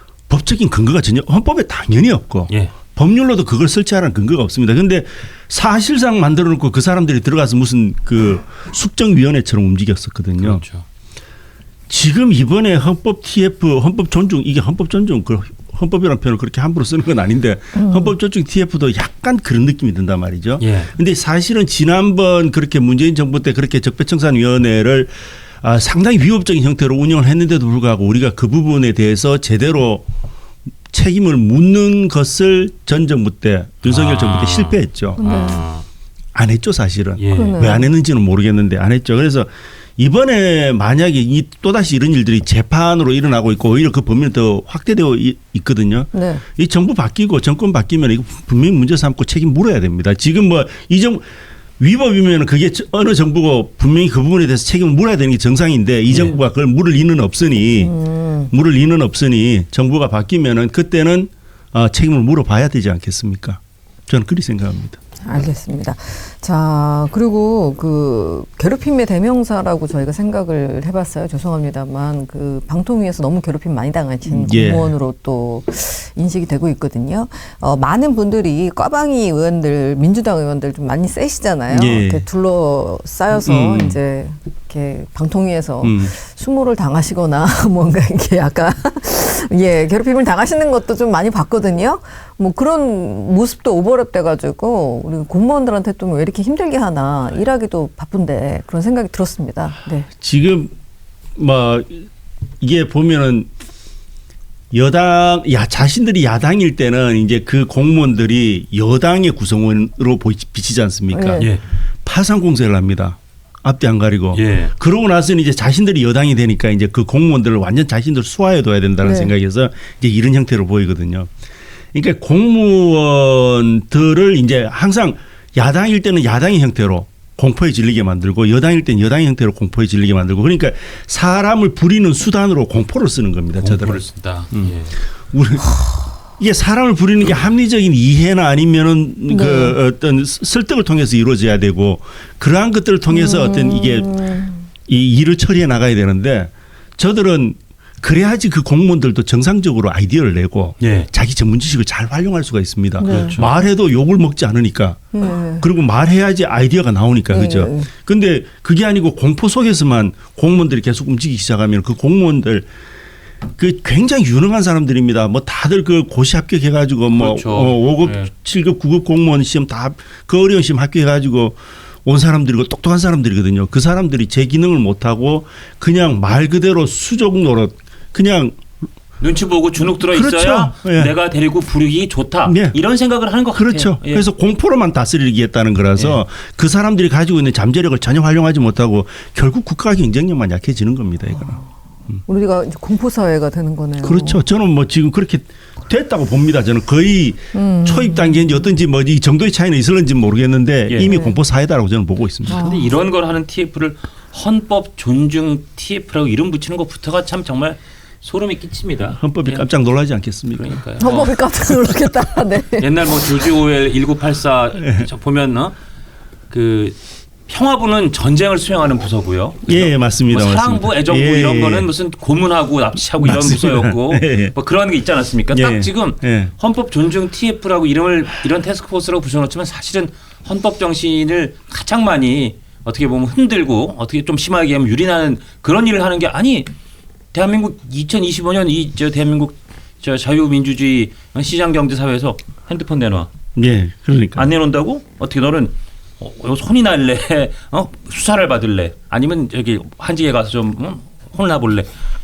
법적인 근거가 전혀 헌법에 당연히 없고 예. 법률로도 그걸 설치하라는 근거가 없습니다. 그런데 사실상 만들어 놓고 그 사람들이 들어가서 무슨 그 숙정위원회처럼 움직였었거든요. 그렇죠. 지금 이번에 헌법 TF 헌법 존중 이게 헌법 존중 그 헌법이라는 표현을 그렇게 함부로 쓰는 건 아닌데 헌법 존중 TF도 약간 그런 느낌이 든단 말이죠. 예. 근데 사실은 지난번 그렇게 문재인 정부 때 그렇게 적폐청산 위원회를 아, 상당히 위협적인 형태로 운영을 했는데도 불구하고 우리가 그 부분에 대해서 제대로 책임을 묻는 것을 전 정부 때 윤석열 아. 정부 때 실패했죠. 아, 안 했죠 사실은. 예. 왜 안 했는지는 모르겠는데 안 했죠. 그래서 이번에 만약에 이 또다시 이런 일들이 재판으로 일어나고 있고 오히려 그 범위는 더 확대되어 이- 있거든요. 네. 이 정부 바뀌고 정권 바뀌면 이거 분명히 문제 삼고 책임 물어야 됩니다. 지금 뭐 이 정 위법이면 그게 저- 어느 정부고 분명히 그 부분에 대해서 책임을 물어야 되는 게 정상인데 이 정부가 그걸 물을 리는 없으니 음. 물을 리는 없으니 정부가 바뀌면은 그때는 어, 책임을 물어봐야 되지 않겠습니까? 저는 그리 생각합니다. 알겠습니다. 자, 그리고 그 괴롭힘의 대명사라고 저희가 생각을 해봤어요. 죄송합니다만 그 방통위에서 너무 괴롭힘 많이 당하신 예. 공무원으로 또 인식이 되고 있거든요. 어, 많은 분들이 꽈방이 의원들, 민주당 의원들 좀 많이 세시잖아요. 예. 이렇게 둘러싸여서 음. 이제 이렇게 방통위에서 음. 수모를 당하시거나 뭔가 이렇게 약간 예 괴롭힘을 당하시는 것도 좀 많이 봤거든요. 뭐 그런 모습도 오버랩 돼가지고 우리 공무원들한테 또 왜 이렇게 힘들게 하나 일하기도 바쁜데 그런 생각이 들었습니다. 네. 지금 뭐 이게 보면은 여당 야 자신들이 야당일 때는 이제 그 공무원들이 여당의 구성원으로 비치지 않습니까? 예. 예. 파상 공세를 합니다. 앞뒤 안 가리고. 예. 그러고 나서는 이제 자신들이 여당이 되니까 이제 그 공무원들을 완전 자신들 수하해 둬야 된다는 네. 생각에서 이제 이런 형태로 보이거든요. 그러니까 공무원들을 이제 항상 야당일 때는 야당의 형태로 공포에 질리게 만들고 여당일 때는 여당의 형태로 공포에 질리게 만들고 그러니까 사람을 부리는 수단으로 공포를 쓰는 겁니다. 저들은. 공포를 쓴다. 음. 예. 우리 이게 사람을 부리는 게 합리적인 이해나 아니면은 그 어떤 설득을 통해서 이루어져야 되고 그러한 것들을 통해서 어떤 이게 이 일을 처리해 나가야 되는데 저들은 그래야지 그 공무원들도 정상적으로 아이디어를 내고 예. 자기 전문 지식을 잘 활용할 수가 있습니다. 네. 그렇죠. 말해도 욕을 먹지 않으니까 예. 그리고 말해야지 아이디어가 나오니까 네. 그죠. 근데 그게 아니고 공포 속에서만 공무원들이 계속 움직이기 시작하면 그 공무원들 그 굉장히 유능한 사람들입니다. 뭐 다들 그 고시 합격해가지고 뭐 그렇죠. 어, 5급, 네. 7급, 9급 공무원 시험 다 그 어려운 시험 합격해가지고 온 사람들이고 똑똑한 사람들이거든요. 그 사람들이 제 기능을 못하고 그냥 말 그대로 수족 노릇 그냥 눈치 보고 주눅 들어 그렇죠. 있어야 예. 내가 데리고 부르기 좋다. 예. 이런 생각을 하는 것 그렇죠. 같아요. 예. 그래서 공포로만 다스리기 했다는 거라서 그 사람들이 가지고 있는 잠재력을 전혀 활용하지 못하고 결국 국가 경쟁력만 약해지는 겁니다. 이거는. 우리가 이제 공포 사회가 되는 거네요. 그렇죠. 저는 뭐 지금 그렇게 됐다고 봅니다. 저는 거의 음. 초입 단계인지 어떤지 뭐 이 정도의 차이는 있을는지 모르겠는데 예. 이미 네. 공포 사회다라고 저는 보고 있습니다. 근데 이런 걸 하는 TF를 헌법 존중 TF라고 이름 붙이는 것부터가 참 정말 소름이 끼칩니다. 헌법이 예. 깜짝 놀라지 않겠습니까? 그러니까요. 헌법이 깜짝 놀랐겠다. 네. 옛날 뭐 조지 오웰 1984 저 보면 어? 그 평화부는 전쟁을 수행하는 부서고요. 예, 맞습니다. 뭐 사랑부, 맞습니다. 애정부 예, 이런 예. 거는 무슨 고문하고 납치하고 이런 맞습니다. 부서였고 예, 예. 뭐 그런 게 있지 않았습니까? 예. 딱 지금 예. 헌법 존중 TF라고 이름을 이런 태스크포스라고 붙여놓지만 사실은 헌법 정신을 가장 많이 어떻게 보면 흔들고 어떻게 좀 심하게 하면 유린하는 그런 일을 하는 게 아니 대한민국 2025년 이 저 대한민국 저 자유민주주의 시장 경제 사회에서 핸드폰 내놔 예, 그러니까. 안 내놓는다고 어떻게 너는 어, 손이 날래 어 수사를 받을래 아니면 저기 한직에 가서 좀 어? 혼나볼래